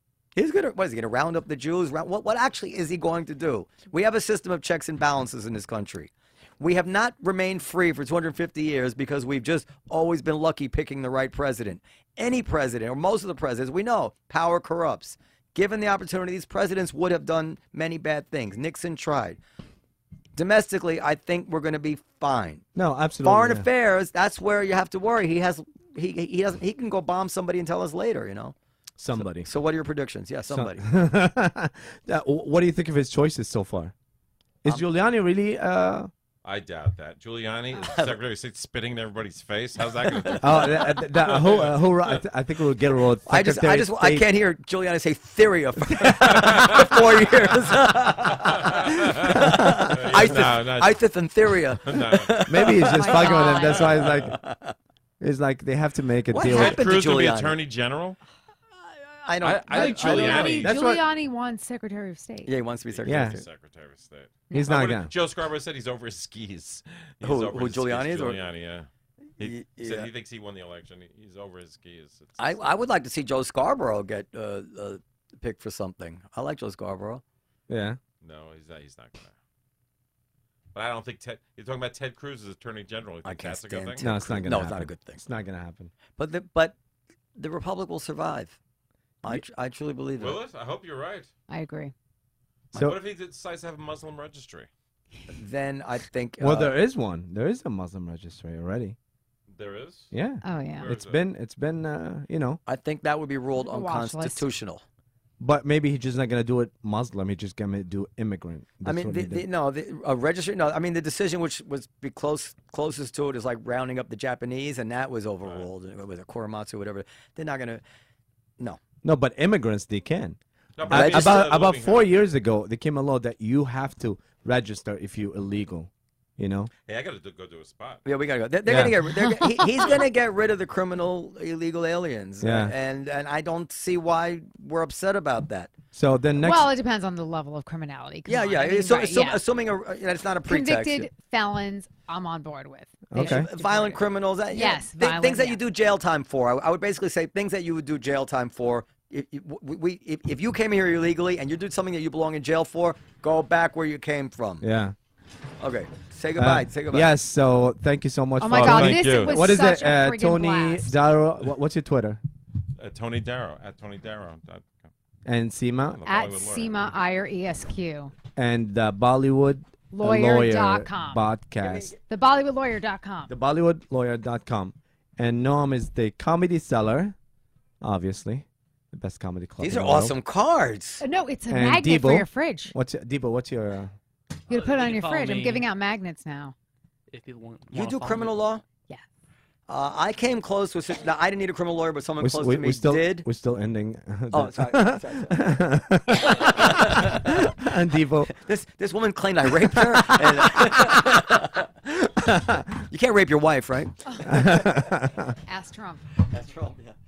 He's going to what is he going to round up the Jews? Round, what what actually is he going to do? We have a system of checks and balances in this country. We have not remained free for 250 years because we've just always been lucky picking the right president. Any president, or most of the presidents, we know power corrupts. Given the opportunity, these presidents would have done many bad things. Nixon tried. domestically, I think we're going to be fine. No, absolutely. Foreign Oh, yeah. affairs, that's where you have to worry. He has he he doesn't he can go bomb somebody and tell us later, you know. Somebody. So what are your predictions? Yeah, somebody. That- wh- what do you think of his choices so far? Is Giuliani really? Uh, I doubt that. Giuliani is Secretary of State spitting in everybody's face. How's that going to oh, th- th- that- who, uh, who, I, th- I think we'll get rolled. I just, I Secretary just, of I State. can't hear Giuliani say Theria for, for four years. Isis, no, no. Isis and Theria. no, no. Maybe he's just My fucking with them. God. That's why it's like, it's like they have to make a What deal. happened? to Cruz going to Giuliani. be Attorney General? I don't. I- I think don't- Giuliani- That's what- Giuliani wants Secretary of State. Yeah, he wants to be Secretary. Yeah. of State. Secretary of State. He's I not would've- gonna. Joe Scarborough said he's over his skis. He's Who- over who, his skis. Giuliani is, or- Giuliani, yeah. He Y- said yeah. he thinks he won the election. He- He's over his skis. It's- I, I would like to see Joe Scarborough get uh, uh, picked for something. I like Joe Scarborough. Yeah. No, he's not. He's not gonna. But I don't think Ted. You're talking about Ted Cruz as Attorney General. You I think can't that's a good stand thing? Ted No, it's not Cruz. gonna. No, happen. it's not a good thing. It's not gonna happen. But the, but the Republic will survive. I, tr- I truly believe Will it. it? I hope you're right. I agree. So, what if he decides to have a Muslim registry? Then I think. well, uh, there is one. There is a Muslim registry already. There is. Yeah. Oh yeah. Where It's is it? been. It's been. Uh, you know. I think that would be ruled Like a watch list. unconstitutional. But maybe he's just not gonna do it Muslim. He's just gonna do immigrant. I That's mean, what the, he the, did. no, the, a registry. No, I mean the decision which was be close closest to it is like rounding up the Japanese, and that was overruled. It was a Korematsu, whatever. They're not gonna. No, no, but immigrants they can. No, but I I- mean, it's still about about living four here. years ago, there came a law that you have to register if you're illegal. You know. Hey, I gotta do, go do a spot. yeah, we gotta go. They're, they're Yeah. gonna get. They're, he, he's gonna get rid of the criminal illegal aliens. Yeah. and and I don't see why we're upset about that. So then next. Well, it depends on the level of criminality. Come Yeah, on, yeah. I mean, so, right, so- yeah. assuming a, that's not a pretext. convicted felons, I'm on board with. They Okay. should be violent deported. criminals. that- yeah, Yes, thi- violent, things that yeah. you do jail time for. I, I would basically say things that you would do jail time for. If, if- we, we, if, if you came here illegally and you did something that you belong in jail for, go back where you came from. yeah. Okay, say Uh, goodbye. say goodbye. Yes. So thank you so much. Oh for my Oh, God, thank this you. was What is such it, a uh, friggin' Tony blast. Darrow? wha- What's your Twitter? Uh, Tony Darrow at Tony Darrow. dot com. And Seema at E Bollywood lawyer. SEMA IR ESQ, and uh, Bollywood Lawyer Lawyer dot com. podcast. the BollywoodLawyer.com. The BollywoodLawyer.com. And Noam is the comedy seller, obviously, the best comedy club. These in are the world. awesome cards. Uh, no, it's a And magnet for Debo. your fridge. What's your, Debo? What's your? Uh, You gotta put it You on can your follow fridge. I'm me. giving out magnets now. if people want, You do criminal law? Yeah. Uh, I came close to. a sit- Now, I didn't need a criminal lawyer, but someone we, close we, to me we still did. we're still ending. the- Oh, sorry. sorry, sorry. and Debo, This this woman claimed I raped her. and- you can't rape your wife, right? Oh. Ask Trump. That's wrong. Yeah.